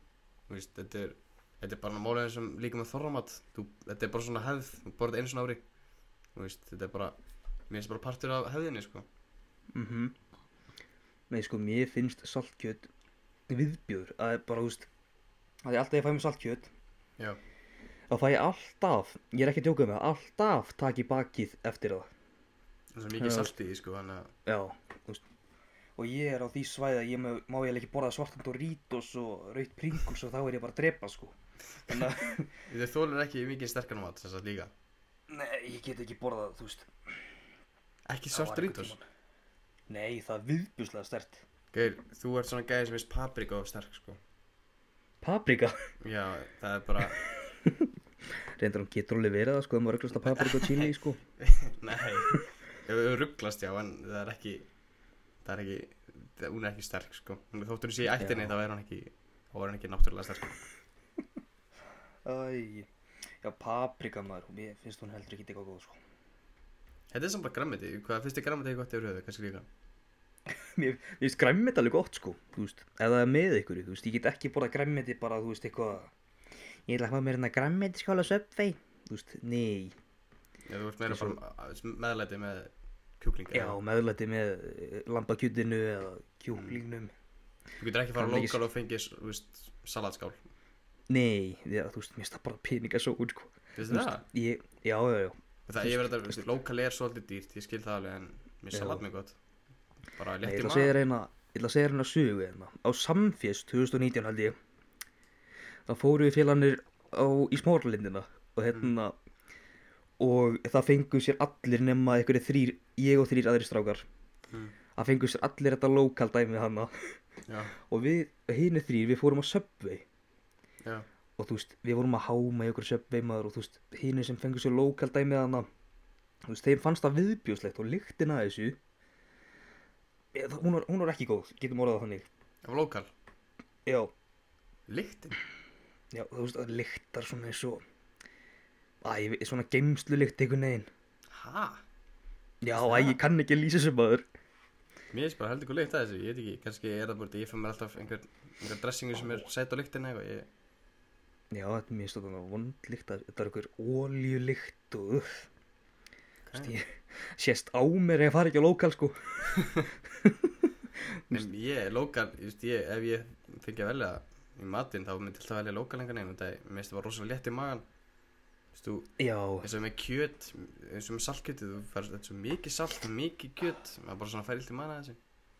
þú veist, þetta er, þetta er bara málið sem líka með þorramat, þú, þetta er bara svona hefð, þú borðið einu sinna ári. Þú veist, þetta er bara, mér finnst bara partur af hefðinni, sko. Mhm. Nei, sko, mér finnst saltkjöt viðbjör. Það er bara, þú veist, að ég alltaf ég fæ mér saltkjöt, Já. þá fæ ég alltaf, ég er ekki að tjóka með það, alltaf takk í bakið eftir það. Það er svo mikið Já. salt í því, sko, þannig að, Já, þú veist. Og ég er á því svæði að ég má, má ég ekki borða svartan Doritos og raut Pringles og þá er ég bara að drepa, sko. Þannig að, þau þólur ekki mikið sterkan mat, þess að líka. nei, ég get ekki borðað, þú veist. Ekki það var svart einhvern rítos. tímann. Nei, það er viðbjuslega stert. Geir, þú ert svona gæði sem veist paprika og sterk, sko. Paprika. Já, það er bara, Reyndar hún getur alveg verið það, sko, það má reglast að paprika og chili, sko. Nei, ef rugglast já, en það er ekki, það er ekki, það, hún er ekki sterk, sko. Hún- Þótt hún sé í ættinni, Já. þá er hún ekki, þá er hún ekki náttúrulega sterk. Æ, já, paprika maður, mér finnst hún heldur ekki eitthvað góð, sko. Þetta er samt bara grammiti, hvað finnst þið grammiti gott yfir höfuð, kannski líka? Mér mér finnst græmmit alveg gott, sko, þú veist, ef það er með ykkur, þú veist, ég get ekki borða græmmiti bara, þú veist, eitthvað, ég ætla að hafa mér hérna græmmiti skála söpvei, þú veist, nei, Já, þú ert meira Eins og- bara að- meðlæti með kjúklinga. já, meðlæti með eh, lambakjötinu eða kjúklingnum, Þú getur ekki fara á Kann ekki- lokal og fengið, s- þú veist, salatskál. nei, já, þú veist, mér finnst það bara peningasóun, sko, Veistu Þú það? veist, ég, já, já, já, Það, ég verður þetta, veist, lokal er svolítið dýrt, ég skil það alveg, en mér Já. salat mér gott. Bara Nei, létt ég í ætla að segja maður. þér eina, ég ætla að segja þér eina sögu hérna. Á Samfjest 2019 held ég, þá fóru við félagarnir á, í smórlindina og hérna, og það fengu sér allir nema einhverju þrýr, ég og þrýr aðri strákar, Mm. það fengu sér allir þetta lokal dæmið hana Já, og við, hinu þrýr, við fórum á Subway já, og þú veist, við vorum að háma í okkur Subway maður og þú veist, hinu sem fengu sér lokal dæmið hana, þú veist, þeim fannst það viðbjóslegt og lyktin að þessu, eh, hún var, hún var ekki góð, getum orðað það þannig. af lokal. Já, Líktin. já, þú veist, það lyktar svona eins og Æ, ég veit, svona geimslu lykt einhvern veginn Hæ? Já, æ, ég kann ekki að lýsa þessu maður Mér finnst bara heldur hvað lykt að þessu, ég veit ekki, kannski er það bara þetta, ég fann mér alltaf einhver, einhver dressingu sem er sætt á lyktinni hérna eitthvað, ég, Já, þetta er mjög stóðan að vond lykt að- Þetta er einhver ólíulykt og uff, þú veist, ég Sést á mér ef ég fari ekki á lokal, sko en ég er lokal, ég veist, ég, ef ég fengi að velja í matinn, þá myndi ég alltaf velja lokal engan einu, það er, mér finnst það bara rosalega létt í magan, þú veist, þú, Já, eins og með kjöt, eins og með saltkjötið, þú færst, þetta er svo mikið salt, mikið kjöt, maður bara svona fær illt í magan að þessu,